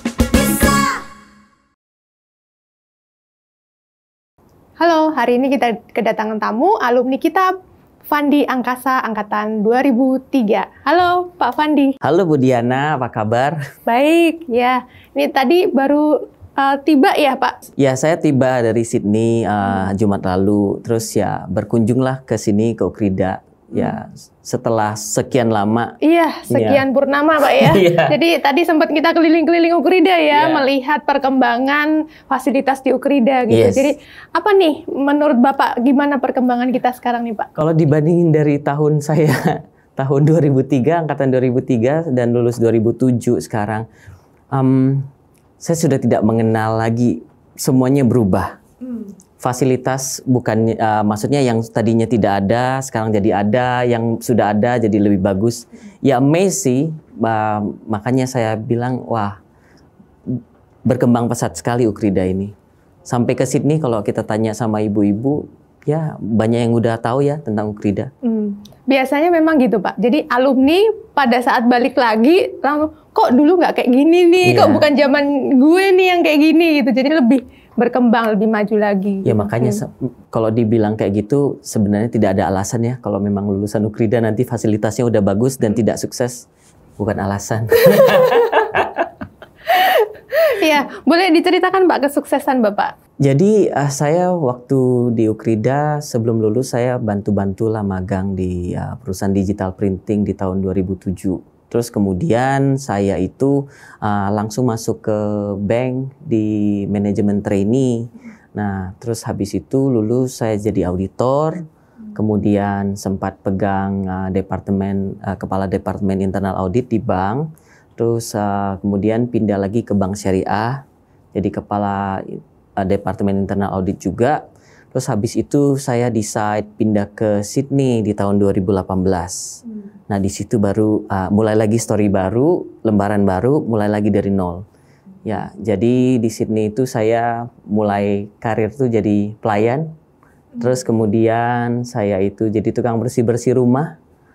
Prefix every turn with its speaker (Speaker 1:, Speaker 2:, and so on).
Speaker 1: hari ini kita kedatangan tamu alumni kitab Fandi Angkasa Angkatan 2003. Halo Pak Fandi.
Speaker 2: Halo Bu Diana, apa kabar?
Speaker 1: Baik, ya. Ini tadi baru uh, tiba ya Pak?
Speaker 2: Ya, saya tiba dari Sydney uh, Jumat lalu. Terus ya berkunjunglah ke sini ke Ukrida ya setelah sekian lama.
Speaker 1: Iya, sekian ya. purnama Pak ya. Iya. Jadi tadi sempat kita keliling-keliling Ukrida ya, ya, melihat perkembangan fasilitas di Ukrida gitu. Yes. Jadi apa nih menurut Bapak gimana perkembangan kita sekarang nih Pak?
Speaker 2: Kalau dibandingin dari tahun saya tahun 2003, angkatan 2003 dan lulus 2007 sekarang, um, saya sudah tidak mengenal lagi semuanya berubah. Hmm fasilitas bukan uh, maksudnya yang tadinya tidak ada sekarang jadi ada, yang sudah ada jadi lebih bagus. Ya amazing, uh, makanya saya bilang wah berkembang pesat sekali Ukrida ini. Sampai ke Sydney kalau kita tanya sama ibu-ibu, ya banyak yang udah tahu ya tentang Ukrida. Hmm.
Speaker 1: Biasanya memang gitu Pak. Jadi alumni pada saat balik lagi langsung kok dulu nggak kayak gini nih, yeah. kok bukan zaman gue nih yang kayak gini gitu. Jadi lebih berkembang lebih maju lagi.
Speaker 2: Ya makanya hmm. kalau dibilang kayak gitu sebenarnya tidak ada alasan ya kalau memang lulusan Ukrida nanti fasilitasnya udah bagus dan hmm. tidak sukses bukan alasan.
Speaker 1: Iya, boleh diceritakan Pak kesuksesan Bapak?
Speaker 2: Jadi uh, saya waktu di Ukrida sebelum lulus saya bantu-bantu lah magang di uh, perusahaan digital printing di tahun 2007 Terus kemudian saya itu uh, langsung masuk ke bank di manajemen trainee. Nah, terus habis itu lulus saya jadi auditor. Kemudian sempat pegang uh, departemen uh, kepala departemen internal audit di bank. Terus uh, kemudian pindah lagi ke bank syariah. Jadi kepala uh, departemen internal audit juga. Terus habis itu saya decide pindah ke Sydney di tahun 2018. Hmm. Nah di situ baru uh, mulai lagi story baru, lembaran baru, mulai lagi dari nol. Ya, jadi di Sydney itu saya mulai karir tuh jadi pelayan. Terus kemudian saya itu jadi tukang bersih-bersih rumah.